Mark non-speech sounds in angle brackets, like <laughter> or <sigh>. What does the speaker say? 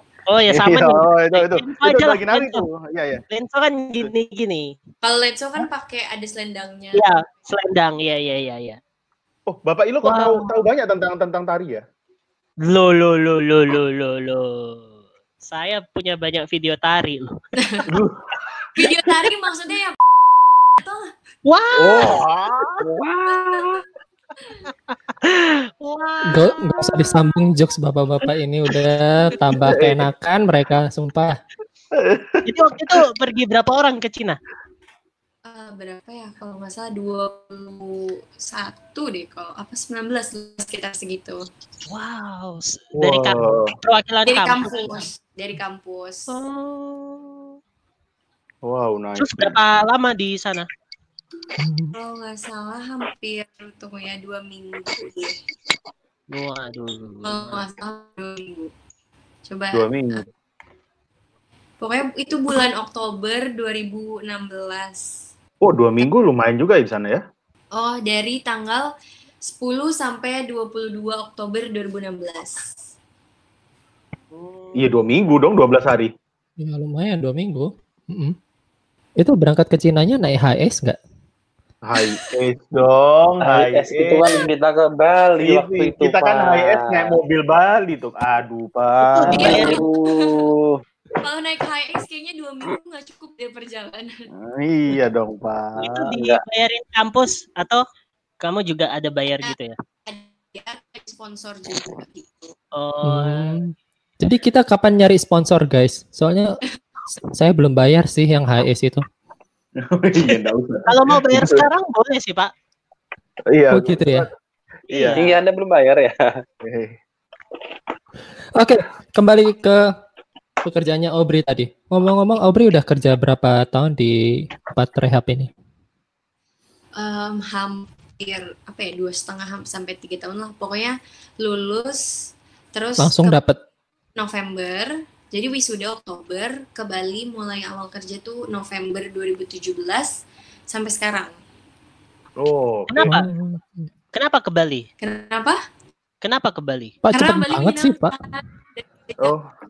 Oh ya. <laughs> Iya, nih. oh, itu, itu, Lenso itu lagi nari tuh. Iya, iya. Lenso kan gini gini. kalau lenso kan pakai ada selendangnya Iya, selendang. Iya iya iya iya. Oh, Bapak Ilo kok Wow. tahu tahu banyak tentang tentang tari ya? Lo lo lo lo lo lo lo. Saya punya banyak video tari loh. <laughs> video tari maksudnya yang Wah, Oh, wah. Gak, gak usah disambung jokes bapak-bapak ini udah tambah <laughs> keenakan mereka, sumpah. Jadi waktu itu pergi berapa orang ke Cina? eh, berapa ya kalau nggak salah 21 deh kalau apa 19 sekitar segitu Wow, dari Wow. kampus perwakilan dari kampus. kampus dari kampus Oh. wow, nice. Terus berapa lama di sana? Kalau nggak salah hampir tunggu ya dua minggu deh Waduh. kalau nggak salah dua minggu coba Dua minggu. pokoknya itu bulan Oktober 2016 Oh, dua minggu lumayan juga di sana ya? oh dari tanggal 10 sampai 22 Oktober 2016 Iya, dua minggu dong, 12 hari. Ya lumayan dua minggu. Mm-mm. Itu berangkat ke Cinanya naik HS nggak? High S dong, high HIS itu kan kita ke Bali waktu itu kita kan high S naik mobil Bali tuh. Aduh, Pak. Iya. Aduh. kalau naik HX kayaknya dua minggu nggak cukup deh perjalanan Iya dong, Pak. Itu dibayarin kampus atau kamu juga ada bayar gitu ya? ada sponsor juga gitu Oh, Hmm. Jadi kita kapan nyari sponsor guys? Soalnya s- <laughs> saya belum bayar sih yang HS itu. <laughs> Iya, usah. kalau mau bayar sekarang boleh sih Pak. Iya. Oh gitu ya. Iya. Ini Anda belum bayar ya? <laughs> Oke, kembali ke pekerjaannya Aubrey tadi. Ngomong-ngomong, Aubrey udah kerja berapa tahun di tempat rehab ini? Em, hampir apa ya dua setengah sampai tiga tahun lah pokoknya lulus terus Langsung dapat. November jadi wisuda Oktober ke Bali mulai awal kerja tuh November 2017 sampai sekarang Oh, oke. Kenapa? Kenapa ke Bali? kenapa Kenapa ke Bali? Pak karena cepet Bali banget sih Pak. Oh,